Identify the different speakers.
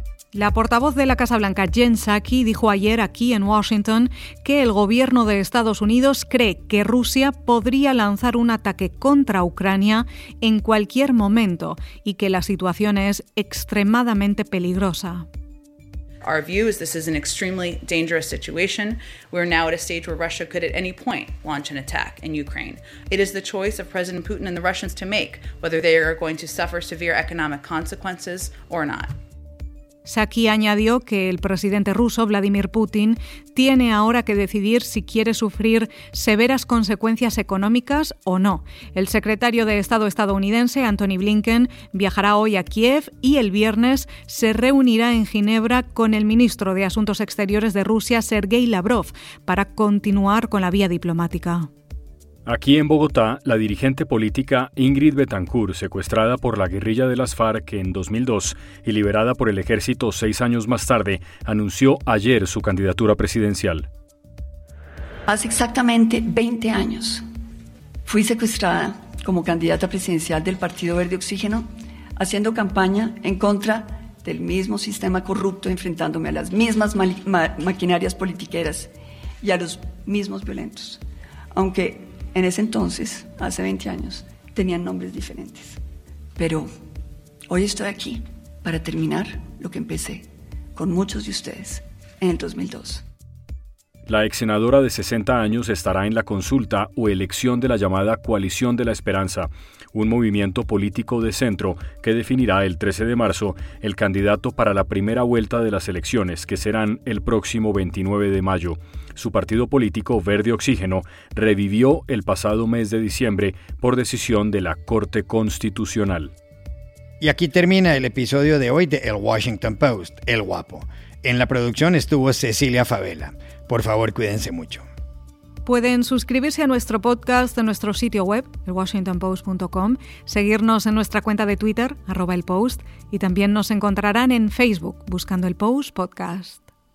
Speaker 1: La portavoz de la Casa Blanca, Jen Psaki, dijo ayer aquí en Washington que el gobierno de Estados Unidos cree que Rusia podría lanzar un ataque contra Ucrania en cualquier momento y que la situación es extremadamente peligrosa.
Speaker 2: Our view is this is an extremely dangerous situation. We're now at a stage where Russia could at any point launch an attack in Ukraine. It is the choice of President Putin and the Russians to make whether they are going to suffer severe economic consequences or not.
Speaker 1: Saki añadió que el presidente ruso Vladimir Putin tiene ahora que decidir si quiere sufrir severas consecuencias económicas o no. El secretario de Estado estadounidense Anthony Blinken viajará hoy a Kiev y el viernes se reunirá en Ginebra con el ministro de Asuntos Exteriores de Rusia Sergei Lavrov para continuar con la vía diplomática.
Speaker 3: Aquí en Bogotá, la dirigente política Ingrid Betancourt, secuestrada por la guerrilla de las FARC en 2002 y liberada por el ejército seis años más tarde, anunció ayer su candidatura presidencial.
Speaker 4: Hace exactamente 20 años fui secuestrada como candidata presidencial del Partido Verde Oxígeno, haciendo campaña en contra del mismo sistema corrupto, enfrentándome a las mismas maquinarias politiqueras y a los mismos violentos. Aunque en ese entonces, hace 20 años, tenían nombres diferentes. Pero hoy estoy aquí para terminar lo que empecé con muchos de ustedes en el 2002.
Speaker 3: La ex senadora de 60 años estará en la consulta o elección de la llamada Coalición de la Esperanza, un movimiento político de centro que definirá el 13 de marzo el candidato para la primera vuelta de las elecciones, que serán el próximo 29 de mayo. Su partido político Verde Oxígeno revivió el pasado mes de diciembre por decisión de la Corte Constitucional.
Speaker 5: Y aquí termina el episodio de hoy de El Washington Post, El Guapo. En la producción estuvo Cecilia Favela. Por favor, cuídense mucho.
Speaker 1: Pueden suscribirse a nuestro podcast en nuestro sitio web, elwashingtonpost.com, seguirnos en nuestra cuenta de Twitter, arroba el post, y también nos encontrarán en Facebook buscando el Post Podcast.